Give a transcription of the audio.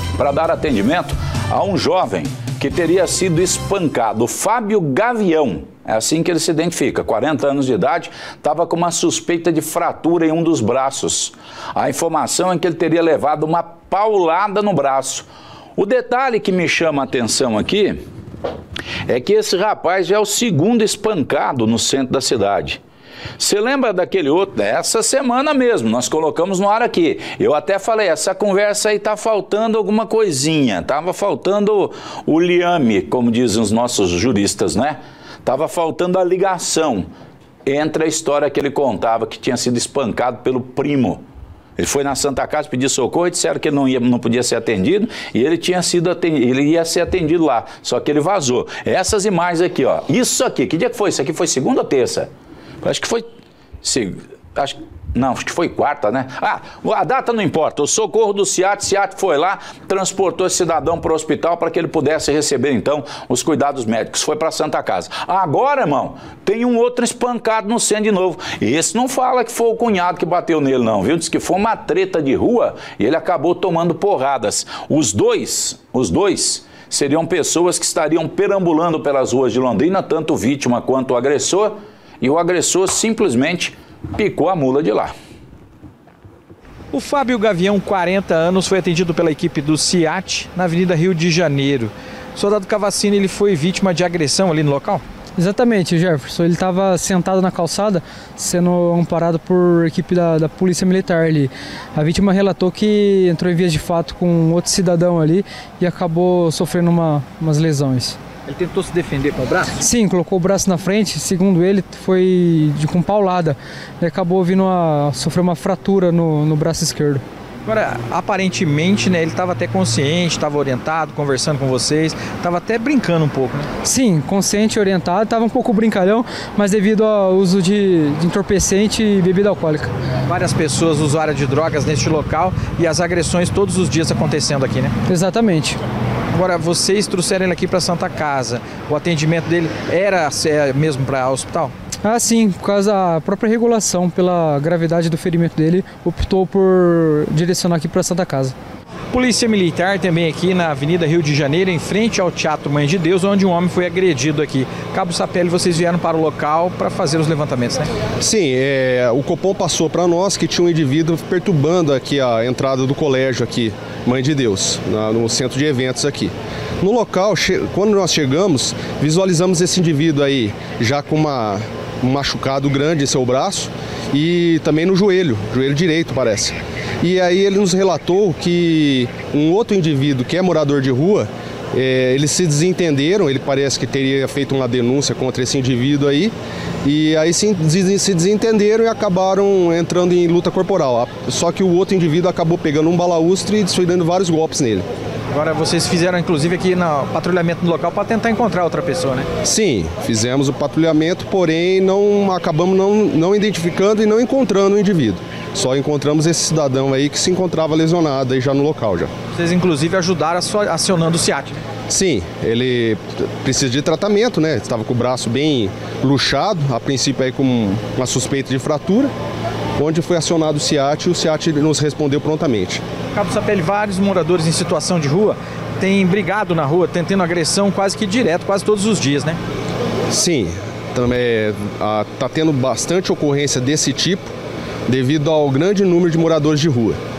para dar atendimento a um jovem que teria sido espancado, Fábio Gavião. É assim que ele se identifica. 40 anos de idade, estava com uma suspeita de fratura em um dos braços. A informação é que ele teria levado uma paulada no braço. O detalhe que me chama a atenção aqui é que esse rapaz já é o segundo espancado no centro da cidade. Você lembra daquele outro? Essa semana mesmo, nós colocamos no ar aqui. Eu até falei, essa conversa aí tá faltando alguma coisinha. Tava faltando o liame, como dizem os nossos juristas, né? Tava faltando a ligação entre a história que ele contava, que tinha sido espancado pelo primo. Ele foi na Santa Casa pedir socorro disseram que não, ia, não podia ser atendido e ele tinha sido atendido, ele ia ser atendido lá, só que ele vazou. Essas imagens aqui, ó. Isso aqui, que dia que foi? Isso aqui foi segunda ou terça? Acho que foi. Acho, não, acho que foi quarta, né? Ah, a data não importa. O socorro do SIAT, SIAT foi lá, transportou esse cidadão para o hospital para que ele pudesse receber, então, os cuidados médicos. Foi para Santa Casa. Agora, irmão, tem um outro espancado no centro de novo. E esse não fala que foi o cunhado que bateu nele, não, viu? Diz que foi uma treta de rua e ele acabou tomando porradas. Os dois, os dois seriam pessoas que estariam perambulando pelas ruas de Londrina, tanto vítima quanto agressor, e o agressor simplesmente picou a mula de lá. O Fábio Gavião, 40 anos, foi atendido pela equipe do CIAT na Avenida Rio de Janeiro. O soldado Cavassini ele foi vítima de agressão ali no local? Exatamente, Jefferson. Ele estava sentado na calçada, sendo amparado por equipe da, da, Polícia Militar ali. A vítima relatou que entrou em vias de fato com outro cidadão ali e acabou sofrendo uma, umas lesões. Ele tentou se defender com o braço? Sim, colocou o braço na frente. Segundo ele, foi de com paulada. Ele acabou vindo a sofrer uma fratura no, no braço esquerdo. Agora, aparentemente, né, ele estava até consciente, estava orientado, conversando com vocês, estava até brincando um pouco, né? Sim, consciente orientado, estava um pouco brincalhão, mas devido ao uso de, de entorpecente e bebida alcoólica. Várias pessoas usuárias de drogas neste local e as agressões todos os dias acontecendo aqui, né? Exatamente. Agora, vocês trouxeram ele aqui para Santa Casa. O atendimento dele era é, mesmo para hospital? Ah, sim, por causa da própria regulação, pela gravidade do ferimento dele, optou por direcionar aqui para Santa Casa. Polícia Militar também aqui na Avenida Rio de Janeiro, em frente ao Teatro Mãe de Deus, onde um homem foi agredido aqui. Cabo Sapelli, vocês vieram para o local para fazer os levantamentos, né? Sim, é, o Copom passou para nós que tinha um indivíduo perturbando aqui a entrada do colégio aqui, Mãe de Deus, na, no centro de eventos aqui. No local, quando nós chegamos, visualizamos esse indivíduo aí já com uma, um machucado grande em seu braço e também no joelho, joelho direito parece. E aí ele nos relatou que um outro indivíduo que é morador de rua, é, eles se desentenderam, ele parece que teria feito uma denúncia contra esse indivíduo aí, e aí se, se desentenderam e acabaram entrando em luta corporal. Só que o outro indivíduo acabou pegando um balaustre e desferindo vários golpes nele. Agora vocês fizeram inclusive aqui no patrulhamento no local para tentar encontrar outra pessoa, né? Sim, fizemos o patrulhamento, porém não acabamos não, não identificando e não encontrando o indivíduo. Só encontramos esse cidadão aí que se encontrava lesionado aí já no local já. Vocês inclusive ajudaram acionando o CIAT, né? Sim, ele precisa de tratamento, né? Estava com o braço bem luxado, a princípio aí com uma suspeita de fratura. Onde foi acionado o CIAT e o CIAT nos respondeu prontamente. Cabo Sapelli, vários moradores em situação de rua têm brigado na rua, tentando agressão quase que direto, quase todos os dias, né? Sim, também está tendo bastante ocorrência desse tipo devido ao grande número de moradores de rua